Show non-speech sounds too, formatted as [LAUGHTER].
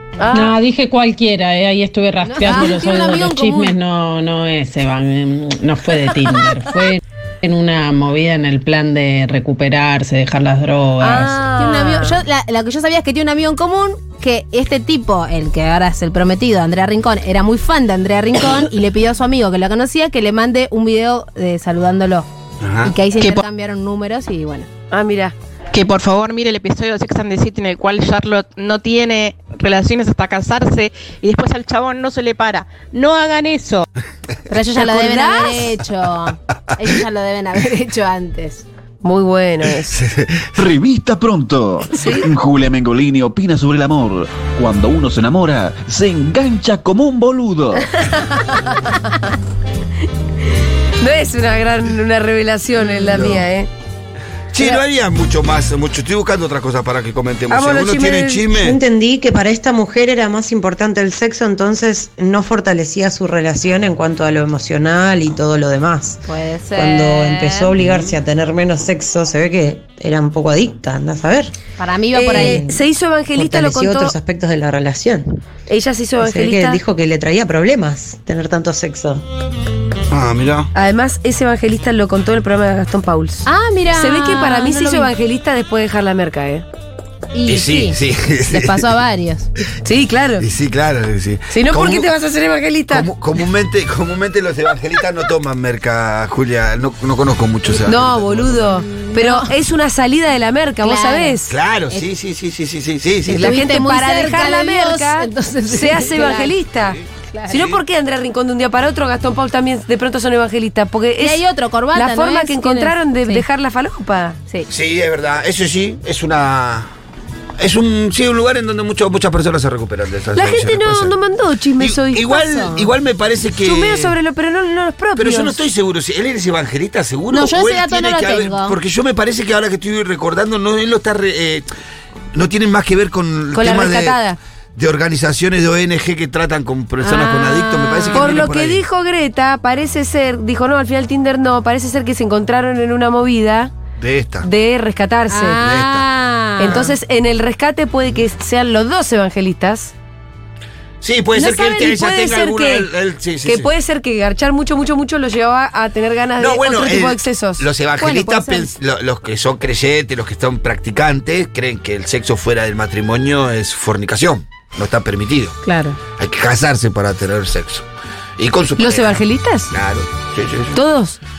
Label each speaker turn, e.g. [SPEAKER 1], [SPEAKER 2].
[SPEAKER 1] No, dije cualquiera, eh, ahí estuve raspeando
[SPEAKER 2] Ah,
[SPEAKER 1] los
[SPEAKER 2] tiene
[SPEAKER 1] oídos,
[SPEAKER 2] un amigo
[SPEAKER 1] los
[SPEAKER 2] en común.
[SPEAKER 1] chismes, no, no es, Evan, em, no fue de Tinder, fue en una movida en el plan de recuperarse, dejar las drogas.
[SPEAKER 2] Ah. Tiene un amigo- yo- la- lo que yo sabía es que tiene un amigo en común que este tipo, el que ahora es el prometido de Andrea Rincón, era muy fan de Andrea Rincón y le pidió a su amigo que lo conocía que le mande un video de saludándolo.
[SPEAKER 3] Ajá.
[SPEAKER 2] Y que ahí se
[SPEAKER 4] Que po-
[SPEAKER 2] intercambiaron números y bueno.
[SPEAKER 5] Ah, mira.
[SPEAKER 4] Que por favor mire el episodio de Sex and the City en el cual Charlotte no tiene relaciones hasta casarse y después al chabón no se le para. No hagan eso.
[SPEAKER 2] Pero ellos ya
[SPEAKER 4] ¿Te
[SPEAKER 2] lo deben
[SPEAKER 4] acordás?
[SPEAKER 2] haber hecho. Ellos ya lo deben haber [LAUGHS] hecho antes.
[SPEAKER 5] Muy bueno es.
[SPEAKER 6] Revista pronto. Julia Mengolini opina sobre el amor. Cuando uno se enamora, se engancha como un boludo.
[SPEAKER 5] [LAUGHS] No es una gran una revelación eh, la mía, ¿eh?
[SPEAKER 3] Sí, no haría mucho más, mucho. Estoy buscando otras cosas para que
[SPEAKER 5] Ah,
[SPEAKER 3] comentemos.
[SPEAKER 7] Vamos,
[SPEAKER 3] si
[SPEAKER 7] los
[SPEAKER 3] alguno tiene
[SPEAKER 7] chismes.
[SPEAKER 3] chisme.
[SPEAKER 7] Yo entendí que para esta mujer era más importante el sexo, entonces no fortalecía su relación en cuanto a lo emocional y todo lo demás.
[SPEAKER 2] Puede ser.
[SPEAKER 7] Cuando empezó a obligarse a tener menos sexo, se ve que era un poco adicta, anda a saber.
[SPEAKER 2] Para mí iba por ahí.
[SPEAKER 5] Eh, Se hizo evangelista, lo
[SPEAKER 7] Fortaleció
[SPEAKER 5] contó.
[SPEAKER 7] otros aspectos de la relación.
[SPEAKER 5] Ella se
[SPEAKER 7] Se
[SPEAKER 5] hizo
[SPEAKER 7] ve que
[SPEAKER 5] evangelista.
[SPEAKER 7] dijo que le traía problemas tener tanto sexo.
[SPEAKER 3] Ah, mira.
[SPEAKER 5] Además, ese evangelista lo contó en el programa de Gastón Pauls.
[SPEAKER 2] Ah, mira.
[SPEAKER 5] Se ve que para mí
[SPEAKER 2] no
[SPEAKER 5] se
[SPEAKER 2] lo
[SPEAKER 5] hizo
[SPEAKER 2] vi.
[SPEAKER 5] evangelista después de dejar la merca, ¿eh?
[SPEAKER 2] Y
[SPEAKER 3] Y sí, sí.
[SPEAKER 2] Les pasó a varios.
[SPEAKER 5] Sí, claro.
[SPEAKER 3] [LAUGHS] Y sí, claro. que Sí.
[SPEAKER 5] Si no, ¿por qué te vas a hacer
[SPEAKER 3] hacer
[SPEAKER 5] evangelista?
[SPEAKER 3] comúnmente, comúnmente los evangelistas no toman merca, Julia. No, no conozco muchos
[SPEAKER 5] No, boludo. Pero es una salida de la merca, vos sabés.
[SPEAKER 3] Claro, sí, sí, sí, sí, sí, sí, sí, sí.
[SPEAKER 5] la gente
[SPEAKER 2] muy
[SPEAKER 5] para
[SPEAKER 2] cerca
[SPEAKER 5] dejar la
[SPEAKER 2] de Dios,
[SPEAKER 5] merca
[SPEAKER 2] entonces-
[SPEAKER 5] se hace
[SPEAKER 2] Claro.
[SPEAKER 5] evangelista. Si no, ¿por qué Andrea Rincón de un día para otro, Gastón Paul también de pronto son evangelistas? Porque
[SPEAKER 2] Y
[SPEAKER 5] es
[SPEAKER 2] hay otro, Corbata,
[SPEAKER 5] la
[SPEAKER 2] ¿no
[SPEAKER 5] forma
[SPEAKER 2] es?
[SPEAKER 5] que encontraron de
[SPEAKER 2] Tiene- sí.
[SPEAKER 5] dejar la falopa.
[SPEAKER 2] Sí.
[SPEAKER 3] Sí, es verdad. Eso sí, es una. Es un, sí, un lugar en donde mucho- muchas personas se recuperan de esas
[SPEAKER 5] La gente
[SPEAKER 3] adicciones, puede
[SPEAKER 5] no,
[SPEAKER 3] ser.
[SPEAKER 5] no mandó chismes hoy.
[SPEAKER 3] eh, Igual, igual me parece que.
[SPEAKER 5] Chumeo sobre lo, pero no, no los propios.
[SPEAKER 3] Pero yo no estoy seguro. si ¿Él es evangelista seguro?
[SPEAKER 5] No, yo
[SPEAKER 3] o
[SPEAKER 5] ese
[SPEAKER 3] él
[SPEAKER 5] dato
[SPEAKER 3] tiene
[SPEAKER 5] no lo
[SPEAKER 3] que haber-
[SPEAKER 5] tengo.
[SPEAKER 3] porque yo me parece que ahora que estoy recordando, no, él lo está. re- eh, no tienen más que ver con,
[SPEAKER 5] Con la
[SPEAKER 3] temas de-
[SPEAKER 5] rescatada.
[SPEAKER 3] De, organizaciones de ONG que tratan con personas con adictos. Me parece que
[SPEAKER 5] Ah. por
[SPEAKER 3] viene
[SPEAKER 5] lo que
[SPEAKER 3] ahí.
[SPEAKER 5] dijo Greta, parece ser, dijo no, al final Tinder no, parece ser que se encontraron en una movida
[SPEAKER 3] De esta.
[SPEAKER 2] Ah,
[SPEAKER 5] de rescatarse.
[SPEAKER 3] De
[SPEAKER 5] Entonces, en el rescate puede que sean los dos evangelistas.
[SPEAKER 3] Sí, puede
[SPEAKER 5] No
[SPEAKER 3] ser que él
[SPEAKER 5] saben,
[SPEAKER 3] te- ella
[SPEAKER 5] puede
[SPEAKER 3] tenga
[SPEAKER 5] ser
[SPEAKER 3] alguna.
[SPEAKER 5] que-
[SPEAKER 3] él- él- sí, sí,
[SPEAKER 5] que
[SPEAKER 3] sí.
[SPEAKER 5] puede ser que garchar mucho, mucho, mucho lo llevaba a tener ganas de otro tipo
[SPEAKER 3] el-
[SPEAKER 5] de excesos.
[SPEAKER 3] Los evangelistas,
[SPEAKER 5] Bueno, puede
[SPEAKER 3] pens- lo- los que son creyentes, los que son practicantes, creen que el sexo fuera del matrimonio es fornicación. No está permitido.
[SPEAKER 5] ser. Claro.
[SPEAKER 3] Hay que casarse para tener sexo. Y con su
[SPEAKER 5] ¿Los
[SPEAKER 3] pareja.
[SPEAKER 5] evangelistas?
[SPEAKER 3] Claro. Sí, sí, sí.
[SPEAKER 5] ¿Todos?